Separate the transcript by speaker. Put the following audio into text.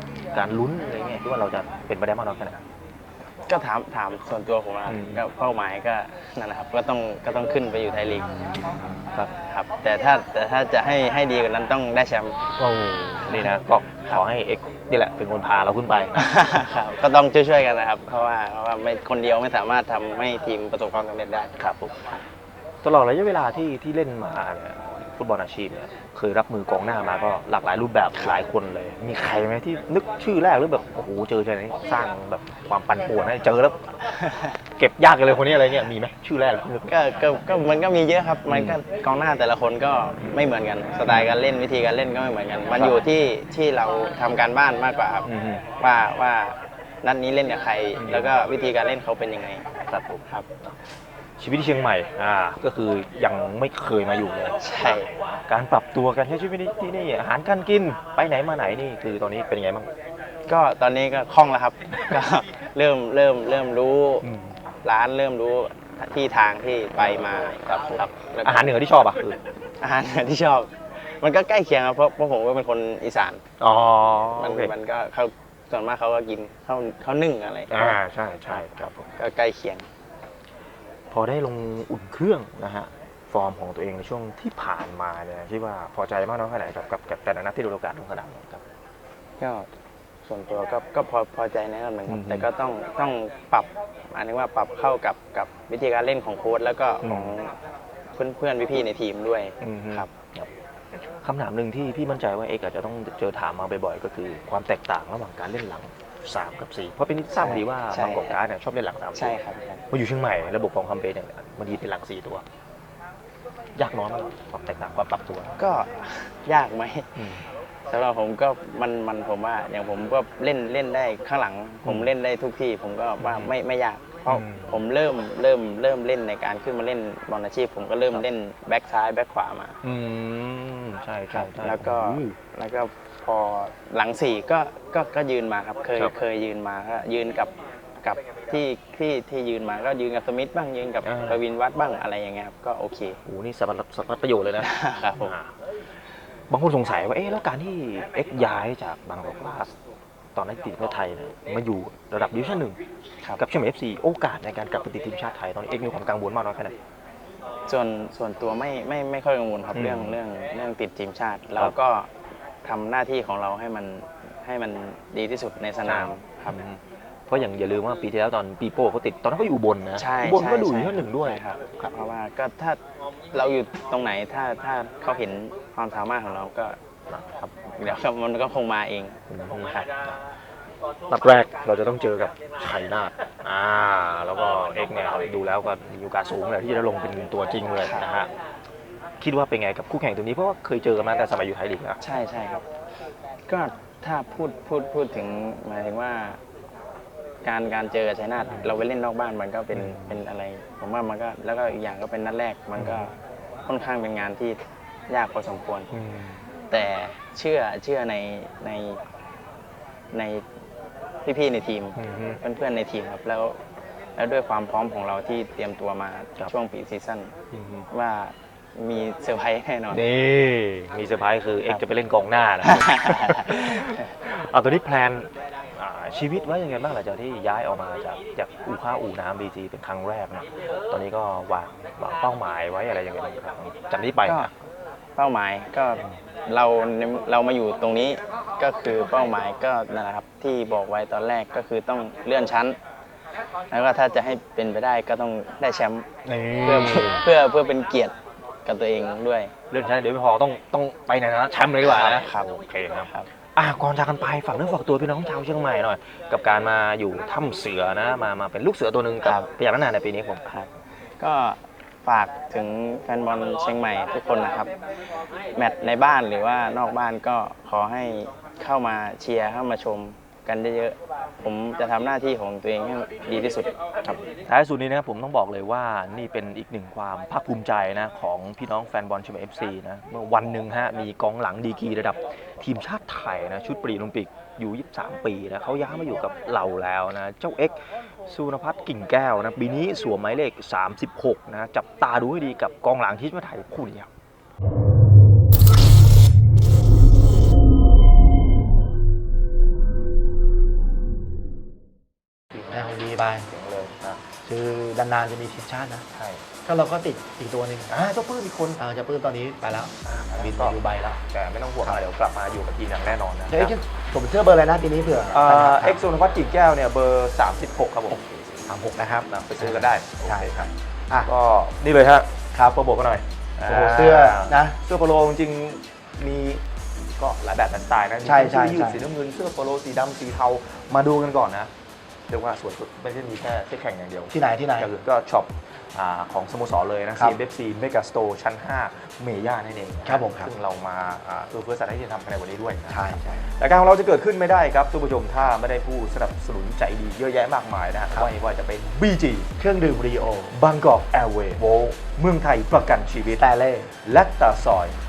Speaker 1: การลุ้นอะไรเงี้ยคิดว่าเราจะเป็นไปได้มากน้อยแค่ไหน
Speaker 2: ก็ถามถามส่วนตัวผมนะ
Speaker 1: อืม
Speaker 2: ก็เป้าหมายก็นั่นแหละครับก็ต้องก็ต้องขึ้นไปอยู่ไทยลีก
Speaker 1: ครับ
Speaker 2: ครับ แต่ถ้าแต่ถ้าจะให้ให้ดีกว่านั้นต้องได้แชมป์
Speaker 1: โอ้นี่นะก็ ขอให้เอ็กซ์นี่แหละเป็นคนพาเราขึ้นไป
Speaker 2: ครับก็ต้องช่วยๆกันนะครับ เพราะว่าเพราะว่าไม่คนเดียวไม่สามารถทำให้ทีมประสบความสำเร็จได้
Speaker 1: ครับผม ตลอดระยะเวลาที่ที่เล่นมาเนี่ย ฟุตบอลอาชีพเนี่ยเคยรับมือกองหน้ามาก็หลากหลายรูปแบบหลายคนเลย มีใครไหมที่นึกชื่อแรกหรือแบบโอ้โหเจอเจอไหนสร้างแบบความปั่นป่วนให้เจอแล้วเก็บยากกันเลยคนนี้อะไรเนี่ยมีไหมชื่อแรกนึก
Speaker 2: ก็ก็ก็มันก็มีเยอะครับ มันก็กองหน้าแต่ละคนก็ไม่เหมือนกัน สไตล์การเล่นวิธีการเล่นก็ไม่เหมือนกัน มันอยู่ที่ที่เราทำการบ้านมากกว่าครับ
Speaker 1: อืม
Speaker 2: ว่าว่านัดนี้เล่นกับใคร แล้วก็วิธีการเล่นเขาเป็นยังไง
Speaker 1: ครับผม
Speaker 2: ครับ
Speaker 1: ชีวิตที่เชียงใหม่อ่าก็คือยังไม่เคยมาอยู่เลย
Speaker 2: ใช่
Speaker 1: การปรับตัวกันใช้ชีวิตที่นี่อาหารการกินไปไหนมาไหนนี่คือตอนนี้เป็นยังไงบ้าง
Speaker 2: ก็ตอนนี้ก็คล่องแล้วครับ ก็เริ่มเริ่มเริ่มรู้
Speaker 1: อืม
Speaker 2: ร้านเริ่มรู้ที่ทางที่ไปมาครับครับแล้วก็
Speaker 1: อาหารเหนือที่ชอบอะคือ
Speaker 2: อาหารที่ชอบ มันก็ใกล้เคียงครับเพราะเพราะผมก็เป็นคนอีสาน
Speaker 1: อ๋อ
Speaker 2: มัน
Speaker 1: โอเค
Speaker 2: มันก็เขาส่วนมากเขาก็กินข้าวข้าวนึ่งอะไร
Speaker 1: อ่าใช่ใช่ครับผม
Speaker 2: ก็ใกล้เคียง
Speaker 1: พอได้ลงอุ่นเครื่องนะฮะฟอร์มของตัวเองในช่วงที่ผ่านมาเนี่ยคิดว่าพอใจมากน้อยแค่ไหนครับกับกับแต่ละนัดที่ดูโอกาสลงสนามครับ
Speaker 2: ก็ส่วนตัวก็ก็พอพอใจในระดับหนึ่งครั
Speaker 1: อื
Speaker 2: บ
Speaker 1: ม
Speaker 2: แต่ก็ต้องต้องปรับอันนี้ว่าปรับเข้ากับกับวิธีการเล่นของโค้ชแล้วก็
Speaker 1: อืม
Speaker 2: ของเพื่อนเพื่อนๆพี่ๆในทีมด้วย
Speaker 1: อืม
Speaker 2: ครับ
Speaker 1: คำถามหนึ่งที่พี่มั่นใจว่าเอกอาจจะต้องเจอถามมาบ่อยๆก็คือ ความแตกต่างระหว่างการเล่นหลัง 3กับ4เพราะเป็นที่ทราบดีว่า
Speaker 2: ใช่
Speaker 1: บางกอกการ์ดเนี่ยชอบเล่นหลังสาม
Speaker 2: ใช่ครับใช่
Speaker 1: มาอยู่เชียงใหม่ระบบของคัมเบสเนี่ยมันดีเป็นหลัง4ตัวยากน้อยไหมความแตกต่างความปรับตัว
Speaker 2: ก็ยากไหมสำหรับผมก็มันมันผมว่าอย่างผมก็เล่นเล่นได้ข้างหลัง ผมเล่นได้ทุกที่ ผมก็ว่าไม่ไม่ยาก เพราะ
Speaker 1: อืม
Speaker 2: ผมเริ่มเริ่มเริ่มเล่นในการขึ้นมาเล่นบอลอาชีพ ผมก็เริ่มเล่นแบ็คซ้ายแบ็คขวามา
Speaker 1: อืมใช่ใช่ใช่
Speaker 2: แล้วก็
Speaker 1: อืม
Speaker 2: แล้วก็พ อหลังสี่ก็ก็ก็ยืนมาครับเคย
Speaker 1: ครับ
Speaker 2: เคยยืนมาก็ยืนกับกับที่ที่ที่ยืนมาก็ยืนกับสมิธบ้างยืนกับ
Speaker 1: อ่า
Speaker 2: ประวินวัดบ้างอะไรอย่างเงี้ยครับก็โอเค
Speaker 1: โอ้โหนี่สารพัดสารพัดประโยชน์เลยนะ
Speaker 2: ครับผม
Speaker 1: อ่าบางคนสงสัยว่า เอ๊ะ แล้วการที่เอ็กย้ายจากบางกอกกลาส ตอนนั้นติดทีมชาติไทยเนี่ยมาอยู่ระดับดิวิชั่นหนึ่ง
Speaker 2: ครับ
Speaker 1: กับเชียงใหม่เอฟซีโอกาสในการกลับไปติดทีมชาติไทย ตอนนี้เอ็กมีความกังวลมากน้อยแค่ไหน
Speaker 2: ส่วนส่วนตัวไม่ไม่ไม่ค่อยกังวลครับ
Speaker 1: อืม
Speaker 2: เรื่องเรื่องเรื่องติดทีมชาติเราก็ ทำหน้าที่ของเราให้มันให้มันดีที่สุดในสนามครับ
Speaker 1: อืมเพราะอย่างอย่าลืมว่าปีที่แล้วตอนปีโป้เขาติดตอนนั้นเขาอยู่อุบนนะ
Speaker 2: ใช่
Speaker 1: อุบนก็ดู
Speaker 2: ใช่
Speaker 1: ดิวิชั่นหนึ่งด้วย
Speaker 2: ใช่ครับ เพราะว่าก็ถ้าเราอยู่ตรงไหนถ้าถ้าเขาเห็นความสามารถของเราก็ครับ เดี๋ยวมันก็คงมาเองครับ
Speaker 1: นัดแรกเราจะต้องเจอกับชัยนาทอ่า แล้วก็เอ็กเนี่ยดูแล้วก็มีโอกาสสูงเลยที่จะลงเป็นตัวจริงเลยนะฮะ คิดว่าเป็นไงกับคู่แข่งตัวนี้เพราะว่าเคยเจอกันมาตั้งแต่สมัยอยู่ไทยลีกแล้ว
Speaker 2: ใช่ใช่ครับ ก็ถ้าพูดพูดพูดถึงหมายถึงว่า การการเจอกับชัยนาทเราไปเล่นนอกบ้านมันก็เป็น
Speaker 1: อืม
Speaker 2: เป็นอะไร ผมว่ามันก็แล้วก็อีกอย่างก็เป็นนัดแรกมันก็ค่อนข้างเป็นงานที่ยากพอสมควรแต่เชื่อเชื่อในในในพี่ๆในทีม
Speaker 1: อือฮึ
Speaker 2: เพื่อนๆในทีมครับแล้วแล้วด้วยความพร้อมของเราที่เตรียมตัวมา
Speaker 1: ครับ
Speaker 2: ช่วงปีซีซั่น
Speaker 1: อืม
Speaker 2: ว่า มีเซอร์ไพรส์แน่นอน
Speaker 1: นี่ มีเซอร์ไพรส์คือเอ็กซ์จะไปเล่นกองหน้านะ เอาตอนนี้แพลนอ่าชีวิตไว้ยังไงบ้างหลังจากที่ย้ายออกมาจากจากอู่ข้าวอู่น้ำบีจีเป็นครั้งแรกนะตอนนี้ก็วางวางเป้าหมายไว้อะไรยังไงบ้างครับจากนี้ไป
Speaker 2: ก็
Speaker 1: นะ
Speaker 2: เป้าหมายก็เราเรามาอยู่ตรงนี้ก็คือเป้าหมายก็นั่นแหละครับที่บอกไว้ตอนแรกก็คือต้องเลื่อนชั้น แล้วก็ถ้าจะให้เป็นไปได้ก็ต้องได้แชมป์
Speaker 1: นี่
Speaker 2: เพื่อเพื่อเพื่อเป็นเกียรติ กับตัวเองด้วย
Speaker 1: เรื่องชั้นเดี๋ยวไม่พอต้องต้องไปในฐานะแชมป์เลยดีกว่านะครับโอเคครับ
Speaker 2: ครับ
Speaker 1: อะก่อนจากกันไปฝากเนื้อฝากตัวพี่น้องชาวเชียงใหม่หน่อย กับการมาอยู่ถ้ำเสือนะมามาเป็นลูกเสือตัวหนึ่งกับ
Speaker 2: ครับ
Speaker 1: พยักหน้าในปีนี้ผม
Speaker 2: ครับ ก็ฝากถึงแฟนบอลเชียงใหม่ทุกคนนะครับ แมตช์ในบ้านหรือว่านอกบ้านก็ขอให้เข้ามาเชียร์เข้ามาชม กันเยอะๆผมจะทำหน้าที่ของตัวเองให้ดีที่สุดครับ
Speaker 1: ท้ายสุดนี้นะครับผมต้องบอกเลยว่านี่เป็นอีกหนึ่งความภาคภูมิใจนะของพี่น้องแฟนบอลเชียงใหม่เอฟซีนะเมื่อวันหนึ่งฮะมีกองหลังดีกีระดับทีมชาติไทยนะชุดปรีโอลิมปิกอยู่ 23 ปีนะเขาย้ายมาอยู่กับเราแล้วนะ เจ้าเอ็กสุนพัฒน์กิ่งแก้วนะปีนี้สวมหมายเลข 36 นะจับตาดูให้ดีกับกองหลังทีมชาติไทยคู่นี้ครับ
Speaker 3: นานๆจะมีทีมชาตินะ
Speaker 1: ใช่
Speaker 3: ก็เราก็ติดอีกตัวหนึ่ง
Speaker 1: อ่าเจ้าปื้มอีกคน
Speaker 3: เออจะปื้มตอนนี้ไปแล้วบินไป
Speaker 1: ก็
Speaker 3: ดูใบแล้ว
Speaker 1: แต่ไม่ต้องห่วงอะไรเดี๋ยวกลับมาอยู่กับทีมอย่างแน่นอนนะ
Speaker 3: เดี๋ยวจะผมเสื้อเบอร์อะไรนะปีนี้เผื่อ
Speaker 1: เอ่อเอ็กซ์สุนพัฒน์กิ่งแก้วเนี่ยเบอร์ 36 ครับผม
Speaker 3: สามหกนะครับ
Speaker 1: นะไปซื้อกันได้
Speaker 3: ใช่
Speaker 1: โอเคครับ
Speaker 3: อะ
Speaker 1: ก็นี่เลยฮะครับโปรโมทกันหน่อย
Speaker 3: โอ้โหเสื้อนะ
Speaker 1: เสื้อโปโลจริงๆมีก็หลายแบบหลายสไตล์นะมี
Speaker 3: ใช่ใช่
Speaker 1: เสื้อยืด
Speaker 3: ใช่
Speaker 1: สีน้ำเงินเสื้อโปโลสีดำสีเทามาดูกันก่อนนะ เรียกว่าสวยสุดไม่ใช่มีแค่เสื้อแข่งอย่างเดียว
Speaker 3: ที่ไหนที่ไหน
Speaker 1: ก็คือก็ช็อปอ่าของสโมสรเลยนะ
Speaker 3: ครับ
Speaker 1: CFC Mega Store ชั้น 5 เมย่านั่นเองนะครับ
Speaker 3: ผมครับ
Speaker 1: ซึ่งเรามาอ่าเพื่อเพื่อสัตว์ที่จะทำกันในวันนี้ด้วยนะ
Speaker 3: ใช่ใช่
Speaker 1: รายการของเราจะเกิดขึ้นไม่ได้ครับทุกผู้ชมถ้าไม่ได้ผู้สนับสนุนใจดีเยอะแยะมากมายนะ
Speaker 3: ครับ
Speaker 1: ไม่ว่าจะเป็น BG
Speaker 3: เครื่องดื่มรีโอบา
Speaker 1: งกอกแอร์เวย์
Speaker 3: โว
Speaker 1: เมืองไทยประกันชีวิต
Speaker 3: แต่เล่
Speaker 1: และตาซอย